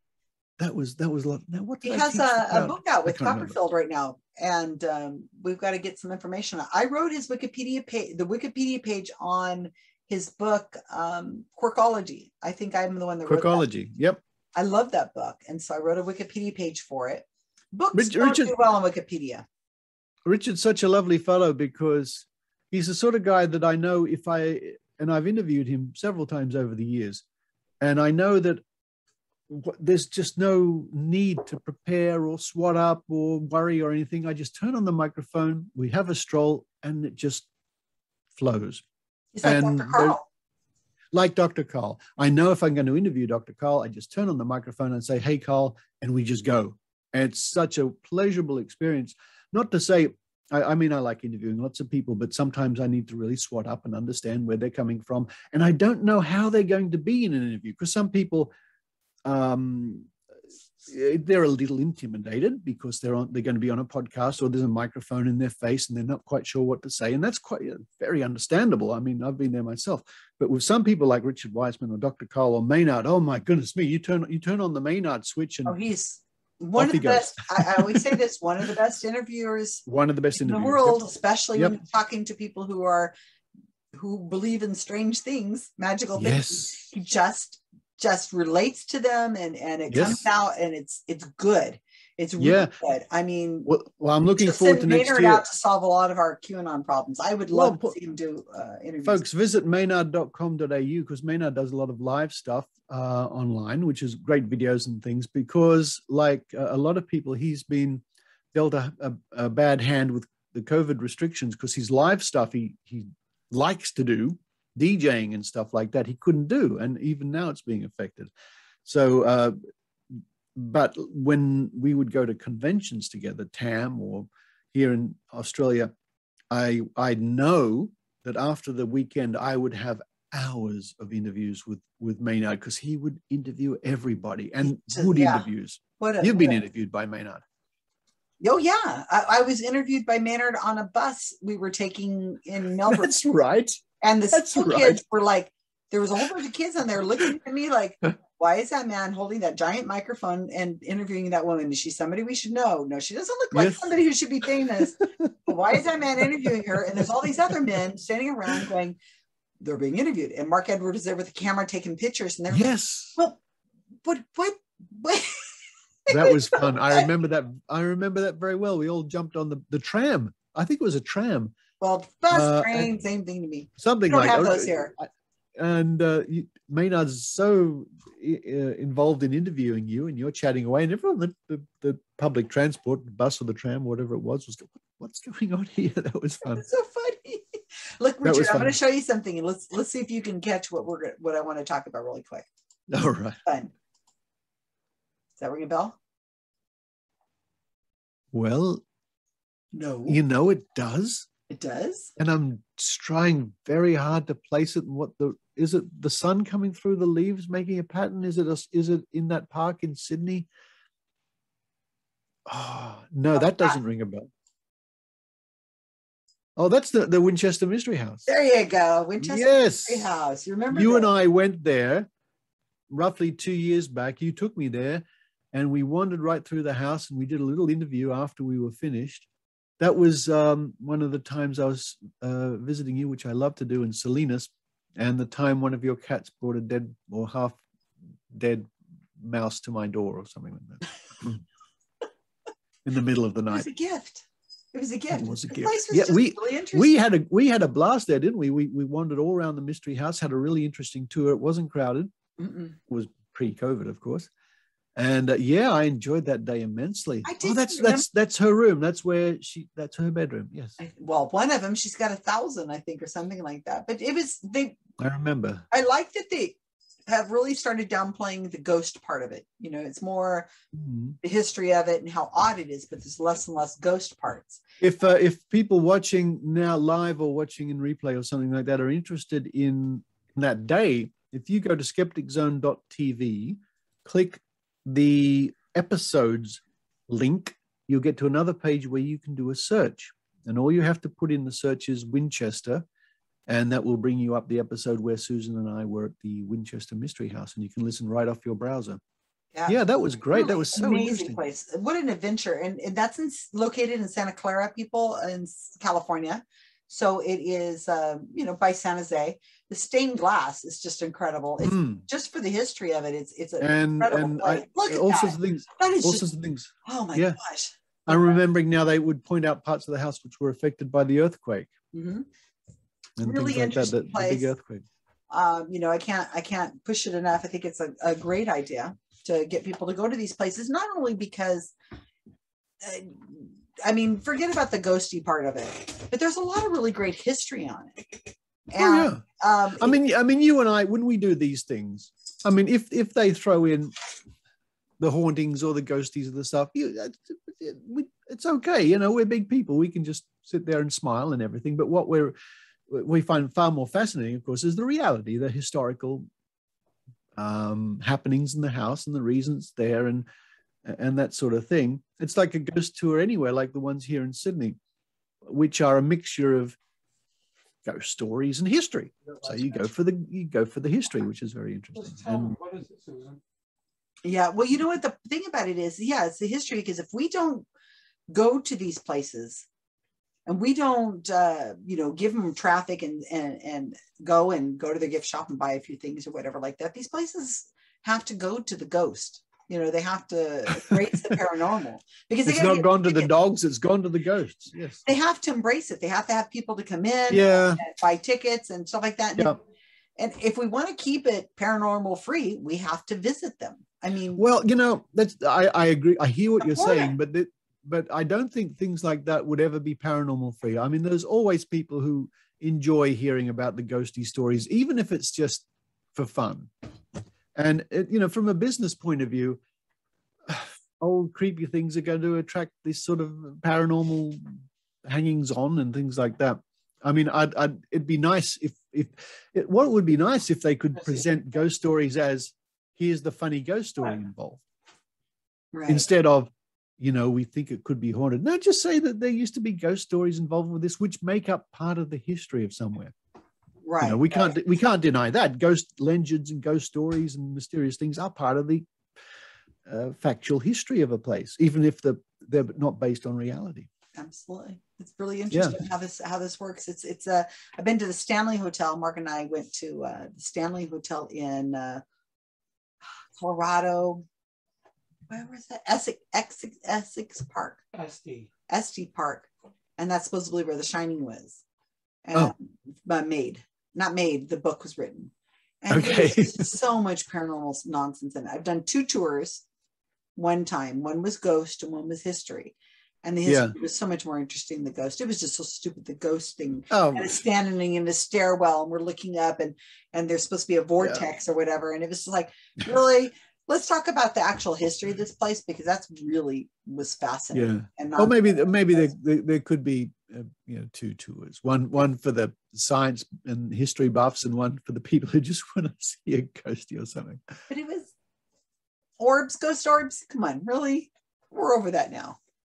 that was that was a lot. Now, what He I has a, a book out with can't remember. Copperfield right now, and um, we've got to get some information. I wrote his Wikipedia page, the Wikipedia page on his book, um, Quirkology. I think I'm the one that. Quirkology. Yep. I love that book, and so I wrote a Wikipedia page for it. Books Rich- don't do well on Wikipedia. Richard's such a lovely fellow because he's the sort of guy that I know if I and I've interviewed him several times over the years, and I know that there's just no need to prepare or swat up or worry or anything. I just turn on the microphone, we have a stroll, and it just flows. He's like And Dr. Karl. like Dr. Karl. I know if I'm going to interview Dr. Karl, I just turn on the microphone and say, "Hey, Karl," and we just go. And it's such a pleasurable experience. Not to say, I, I mean, I like interviewing lots of people, but sometimes I need to really swat up and understand where they're coming from, and I don't know how they're going to be in an interview because some people. Um, they're a little intimidated because they're on they're going to be on a podcast or there's a microphone in their face and they're not quite sure what to say. And that's quite uh, very understandable. I mean i've been there myself. But with some people like richard wiseman or dr karl or maynard oh my goodness me you turn you turn on the maynard switch and oh he's one of the best I, I, always say this one of the best interviewers one of the best in the world yep. especially yep. when talking to people who are who believe in strange things magical things yes. he just just relates to them and and it yes. comes out and it's it's good. It's really yeah. good. I mean, well, well I'm looking forward to next year. out to solve a lot of our QAnon problems. I would love well, to see him do uh, interviews. Folks, visit maynard.com.au because Maynard does a lot of live stuff uh, online, which is great videos and things. Because, like uh, a lot of people, he's been dealt a, a, a bad hand with the COVID restrictions because his live stuff he he likes to do DJing and stuff like that, he couldn't do. And even now it's being affected. So, uh, but when we would go to conventions together, TAM or here in Australia, I, I know that after the weekend, I would have hours of interviews with, with Maynard because he would interview everybody and good yeah. interviews. What a, You've been interviewed by Maynard. Oh yeah, I, I, was interviewed by Maynard on a bus we were taking in Melbourne. That's right. And the That's school right. kids were like, there was a whole bunch of kids on there looking at me like, why is that man holding that giant microphone and interviewing that woman? Is she somebody we should know? No, she doesn't look like yes. somebody who should be famous. why is that man interviewing her? And there's all these other men standing around going, they're being interviewed. And Mark Edward is there with the camera taking pictures. And they're yes. Like, well, what, what, what? that was fun. I remember that. I remember that very well. We all jumped on the, the tram. I think it was a tram well, bus, uh, train, same thing to me. Something like have those here. And uh, you, Maynard's so uh, involved in interviewing you, and you're chatting away, and everyone, the, the, the public transport, the bus or the tram, whatever it was, was what's going on here? That was fun. so funny. Look, Richard, I'm going to show you something, and let's let's see if you can catch what we're what I want to talk about really quick. All right. Fun. Does that ring a bell? Well, no. You know it does. It does. And I'm trying very hard to place it. And what the is it? The sun coming through the leaves, making a pattern. Is it? A, is it in that park in Sydney? Oh no, oh, that uh, uh, doesn't ring a bell. Oh, that's the, the Winchester Mystery House. There you go. Winchester yes. Mystery House. You remember? You that? and I went there roughly two years back. You took me there and we wandered right through the house and we did a little interview after we were finished that was um, one of the times I was uh, visiting you, which I love to do in Salinas, and the time one of your cats brought a dead or half dead mouse to my door or something like that in the middle of the night. It was a gift. It was a gift. It was a the gift. Was yeah, we really we had a we had a blast there, didn't we? We we wandered all around the mystery house, had a really interesting tour. It wasn't crowded. Mm-mm. It was pre-COVID, of course and uh, yeah i enjoyed that day immensely. I did oh that's remember. that's that's her room. That's where she that's her bedroom. Yes. Well one of them she's got a thousand i think or something like that. But it was they i remember. I like that they have really started downplaying the ghost part of it. You know it's more mm-hmm. the history of it and how odd it is but there's less and less ghost parts. If uh, if people watching now live or watching in replay or something like that are interested in that day if you go to skepticzone.tv click the episodes link, you'll get to another page where you can do a search. And all you have to put in the search is Winchester, and that will bring you up the episode where Susan and I were at the Winchester Mystery House, and you can listen right off your browser. Yeah, yeah that was great. That was so amazing place. What an adventure! And, and that's in, located in Santa Clara, people in California. So it is, uh, you know, by San Jose. The stained glass is just incredible. It's mm. just for the history of it. It's it's an and, incredible and. I, Look at all that. sorts of things. That is all just, sorts of things. Oh my yeah. gosh! I'm remembering now they would point out parts of the house which were affected by the earthquake. Mm-hmm. And really like interesting that, place. The big earthquake. Um, you know, I can't I can't push it enough. I think it's a, a great idea to get people to go to these places, not only because uh, I mean, forget about the ghosty part of it, but there's a lot of really great history on it. And, oh yeah. Um, I mean, I mean, you and I, when we do these things, I mean, if if they throw in the hauntings or the ghosties of the stuff, you, it's okay. You know, we're big people. We can just sit there and smile and everything. But what we're we find far more fascinating, of course, is the reality, the historical um, happenings in the house and the reasons there, and and that sort of thing. It's like a ghost tour anywhere, like the ones here in Sydney, which are a mixture of ghost stories and history. So you go for the you go for the history, which is very interesting. And, what is it, Susan? Yeah, well, you know what the thing about it is, yeah, it's the history because if we don't go to these places and we don't uh, you know give them traffic and and and go and go to the gift shop and buy a few things or whatever like that, these places have to go to the ghost. You know, they have to embrace the paranormal because it's not gone to the dogs; it's gone to the ghosts. Yes, they have to embrace it. They have to have people to come in, yeah, buy tickets and stuff like that. Yeah. And if we want to keep it paranormal free, we have to visit them. I mean, well, you know, that's I, I agree. I hear what you're saying, but the, but I don't think things like that would ever be paranormal free. I mean, there's always people who enjoy hearing about the ghosty stories, even if it's just for fun. And it, you know, from a business point of view, old creepy things are going to attract this sort of paranormal hangings on and things like that. I mean, I'd, I'd it'd be nice if if it, what would be nice if they could present ghost stories as here's the funny ghost story involved right. instead of you know we think it could be haunted. No, just say that there used to be ghost stories involved with this, which make up part of the history of somewhere. Right. You know, we can't we can't deny that ghost legends and ghost stories and mysterious things are part of the uh, factual history of a place, even if the, they're not based on reality. Absolutely, it's really interesting yeah. how this how this works. It's it's a. Uh, I've been to the Stanley Hotel. Mark and I went to uh, the Stanley Hotel in uh, Colorado. Where was that? Essex, Essex, Essex Park. Esty. Esty Park, and that's supposedly where The Shining was. And oh. made, not made. The book was written. And okay. so much paranormal nonsense in it. I've done two tours one time. One was ghost and one was history. And the history yeah. was so much more interesting than the ghost. It was just so stupid. The ghost thing. Oh. And it's standing in the stairwell and we're looking up and and there's supposed to be a vortex yeah. or whatever. And it was just like, really? Let's talk about the actual history of this place because that's really was fascinating. Yeah. And oh, maybe maybe they, they, there could be uh, you know two tours. One one for the science and history buffs, and one for the people who just want to see a ghosty or something. But it was orbs, ghost orbs. Come on, really? We're over that now.